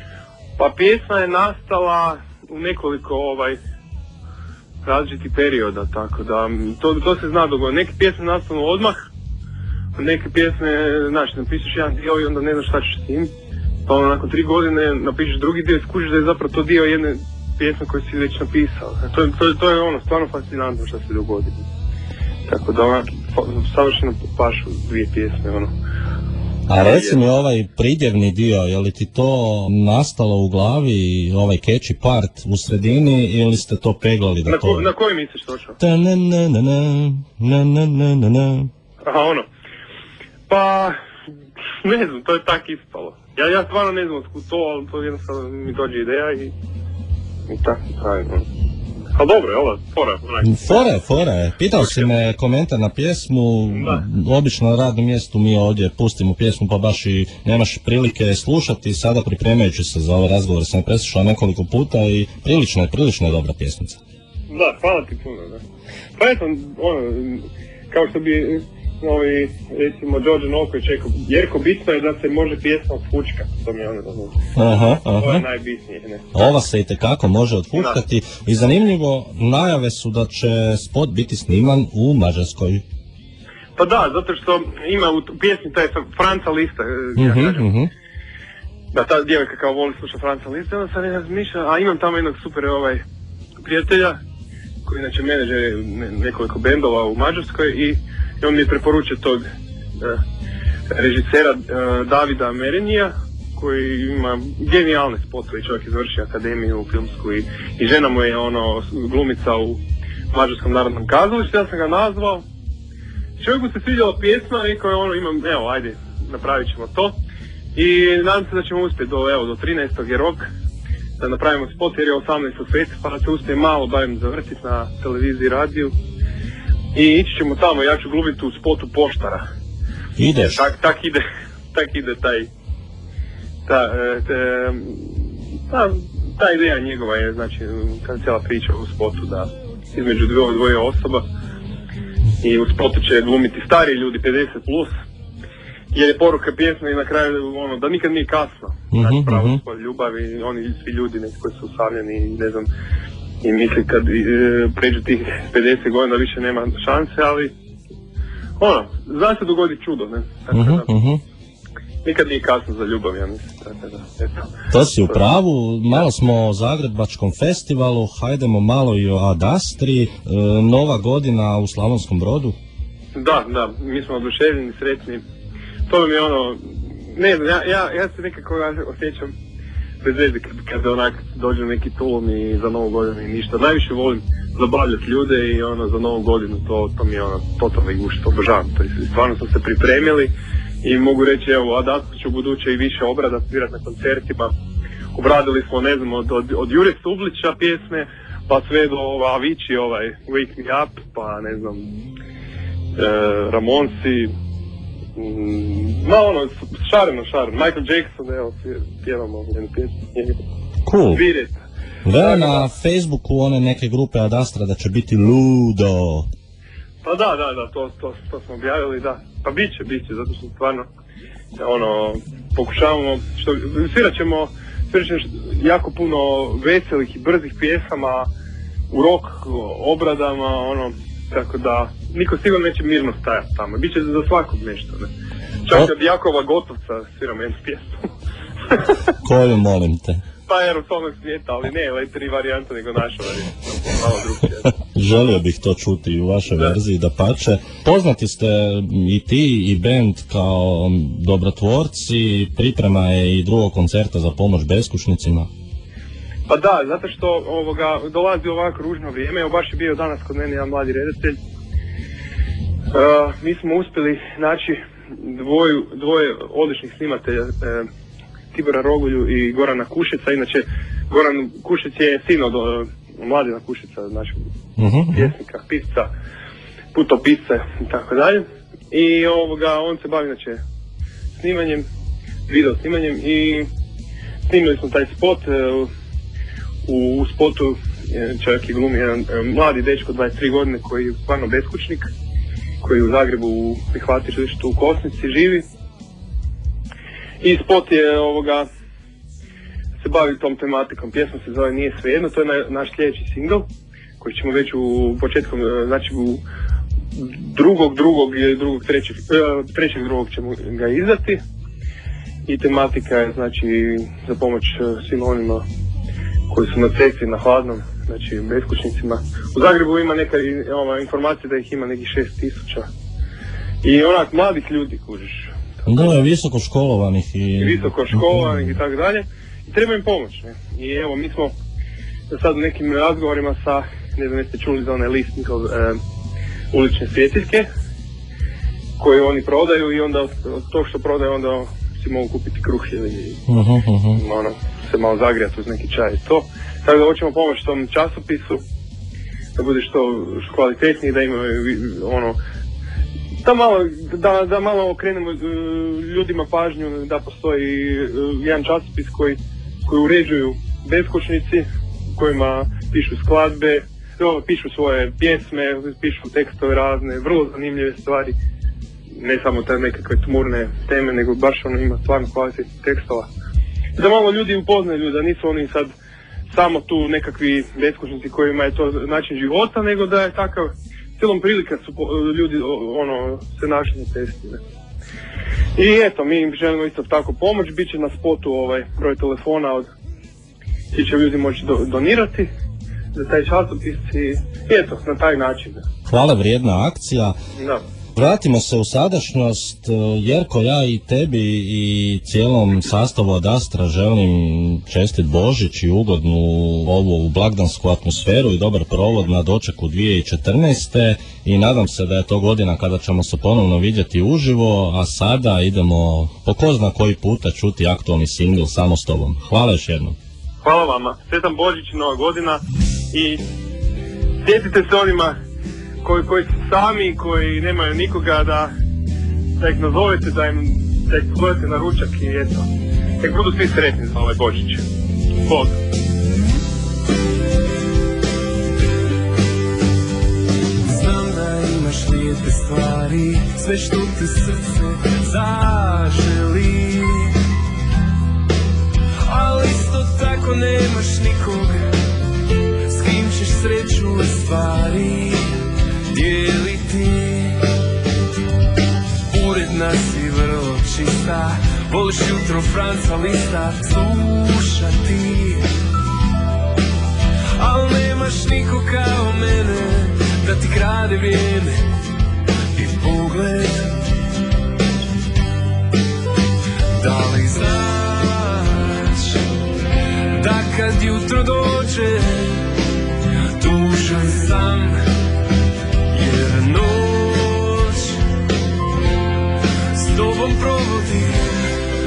Pa pjesma je nastala u nekoliko ovaj različitih perioda, tako da to, to se zna dogoditi. Neke pjesme nastanu odmah, neke pjesme, znaš, napišeš jedan dio i onda ne znaš šta ćeš s tim. Pa onda nakon tri godine napišeš drugi dio i skužiš da je zapravo to dio jedne pjesme koju si već napisao. To, je- to, je- to je ono stvarno fascinantno što se dogodi. Tako da onak, fa- savršeno pašu dvije pjesme, ono. A reci mi ovaj pridjevni dio, je li ti to nastalo u glavi, ovaj catchy part u sredini ili ste to peglali da Na, to... ko, na koji misliš točno? Ta na na, na na na na na. Aha, ono. Pa, ne znam, to je tak ispalo. Ja, ja stvarno ne znam otkud to, ali to jednostavno mi dođe ideja i... Tako. Ali dobro je, ova fora, onak. Fore, fore. Pitao si me komentar na pjesmu, Da. obično na radnom mjestu mi ovdje pustimo pjesmu pa baš i nemaš prilike slušati, sada pripremajući se za ovaj razgovor sam je preslušao nekoliko puta i prilično je, prilično je dobra pjesmica. Da, hvala ti puno, da. Pa eto, ono, kao što bi ovi, recimo, Đorđe Novković rekao, Jerko, bitno je da se može pjesma fučka, to mi je ono, ono, Aha, to je aha. najbitnije, ne. Ova se i tekako može otfuškati i zanimljivo, najave su da će spot biti sniman u Mađarskoj. Pa da, zato što ima u pjesmi taj Franca Lista, e, ja Mhm, kažem, mhm. da ta djevojka kao voli sluša Franca Lista, onda sam ja razmišljao, a imam tamo jednog super ovaj prijatelja, koji je inače menadžer ne- nekoliko bendova u Mađarskoj i, i on mi je preporučio tog e, režisera e, Davida Merenija, koji ima genijalne spotove, čovjek je završio akademiju filmsku i, i žena mu je ono glumica u Mađarskom narodnom kazalištu, ja sam ga nazvao Čovjeku se svidjela pjesma, rekao je ono, imam, evo, ajde, napravit ćemo to. I nadam se da ćemo uspjeti do, evo, do 13. je rok da napravimo spot jer je 18. svet, pa da se uspije malo barem zavrtiti na televiziji i radiju. I ići ćemo tamo, ja ću glumiti u spotu poštara. Ideš. Tak, tak ide, tak ide taj, ta, e, te, ta, ta ideja njegova je, znači, cijela priča u spotu da između dvoje, dvoje osoba i u spotu će glumiti stari ljudi 50 plus jer je poruka pjesme i na kraju ono da nikad nije kasno znači Mhm, pravo mhm. ljubavi oni svi ljudi neki koji su usamljeni ne znam i misli kad e, pređu tih 50 godina više nema šanse ali ono zna se dogoditi čudo ne tako Mhm, da mhm. nikad nije kasno za ljubav ja mislim tako da eto To si u pravu, malo smo o Zagrebačkom festivalu, hajdemo malo i o Adastri, e, nova godina u Slavonskom brodu. Da, da, mi smo oduševljeni, sretni. To mi je ono, ne znam, ja, ja, ja se nekako osjećam bez veze kad, kad onak dođe neki tulum i za novu godinu i ništa. Najviše volim zabavljati ljude i ono za novu godinu to, to mi je ono totalni gušt, obožavam. To stvarno smo se pripremili i mogu reći evo, Adastra će u buduće i više obrada svirati na koncertima. Obradili smo, ne znam, od, od, od Jure Sublića pjesme, pa sve do ova, Avicii, ovaj Wake Me Up, pa ne znam, e, Ramonsi, ma ono, šareno, šareno, Michael Jackson, evo, pje- pjevamo jednu pjesmu. Cool. Spirit. Vele na Facebooku one neke grupe Adastra da će biti ludo. Pa da, da, da, to, to, to smo objavili, da. Pa bit će, bit će, zato što stvarno, ono, pokušavamo, što, svirat ćemo, svirat ćemo jako puno veselih i brzih pjesama, u rock obradama, ono, tako da, niko sigurno neće mirno stajati tamo, bit će za svakog nešto, ne. Čak od Jakova Gotovca sviramo jednu pjesmu. Koju molim te? pa aerosolnog svijeta, ali ne, ovaj tri varijanta, nego naša varijanta, malo. Želio bih to čuti i u vašoj verziji da pače. Poznati ste i ti i band kao dobrotvorci, priprema je i drugog koncerta za pomoć beskućnicima. Pa da, zato što ovoga, dolazi ovako ružno vrijeme, evo baš je bio danas kod mene jedan mladi redatelj. Uh, mi smo uspjeli naći dvoju, dvoje odličnih snimatelja, e, Tibora Rogulju i Gorana Kušica. Inače, Goran Kušic je sin od e, Mladina Kušica, našeg Mhm. pjesnika, pisca, putopisca i tako dalje. I ovoga, on se bavi znači snimanjem, video snimanjem i snimili smo taj spot. E, u, u spotu jedan čovjek je glumi jedan e, mladi dečko 23 godine koji je stvarno beskućnik, koji u Zagrebu u prihvatilištu u Kosnici živi. I spot je ovoga, se bavi tom tematikom. Pjesma se zove Nije svejedno, to je na- naš sljedeći single koji ćemo već u početkom, e, znači u drugog, drugog, ili drugog, trećeg, e, trećeg drugog ćemo ga izdati. I tematika je znači za pomoć e, svim onima koji su na cesti, na hladnom, znači beskućnicima. U Zagrebu ima neka ova, informacija da ih ima nekih šest tisuća. I onak mladih ljudi, kužiš. Da, je visoko školovanih i... I visoko školovanih i tako dalje. I treba im pomoć. Ne? I evo, mi smo sad u nekim razgovorima sa, ne znam jeste čuli za onaj list njihov e, ulične svjetiljke koje oni prodaju i onda od od tog što prodaju onda si mogu kupiti kruh ili Mhm, mhm. ono, se malo zagrijati uz neki čaj i to. Tako da hoćemo pomoći tom časopisu da bude što, kvalitetniji, da imaju ono, da malo, da, da malo okrenemo e, ljudima pažnju da postoji e, jedan časopis koji, koji uređuju beskućnici, kojima pišu skladbe, no, pišu svoje pjesme, pišu tekstove razne, vrlo zanimljive stvari, ne samo te nekakve tmurne teme, nego baš ono ima stvarno kvalitetnih tekstova. Da malo ljudi upoznaju, da nisu oni sad samo tu nekakvi beskućnici kojima je to način života, nego da je takav cijelom prilika su ljudi ono se našli na cesti. Ne? I eto, mi im želimo isto tako pomoć, bit će na spotu ovaj broj telefona od gdje će ljudi moći do- donirati za taj časopis i eto, na taj način. Hvale vrijedna akcija. Da. Vratimo se u sadašnjost. E, Jerko, ja i tebi i cijelom sastavu od Astra želim čestit Božić i ugodnu ovu blagdansku atmosferu i dobar provod na dočeku 2014. I nadam se da je to godina kada ćemo se ponovno vidjeti uživo, a sada idemo po ko zna koji puta čuti aktualni singl samo s tobom. Hvala još jednom. Hvala vama. Sretan Božić Nova godina i sjetite se onima koji, koji su sami, koji nemaju nikoga da, da ih nazovete, da im da ih pozovete na ručak i eto. Nek budu svi sretni za ovaj Božić. Bog. Da imaš lijepe stvari Sve što ti srce zaželi Ali isto tako nemaš nikog S kim ćeš sreću stvari čista Voliš jutro Franca Lista. Slušati. Al nemaš niko kao mene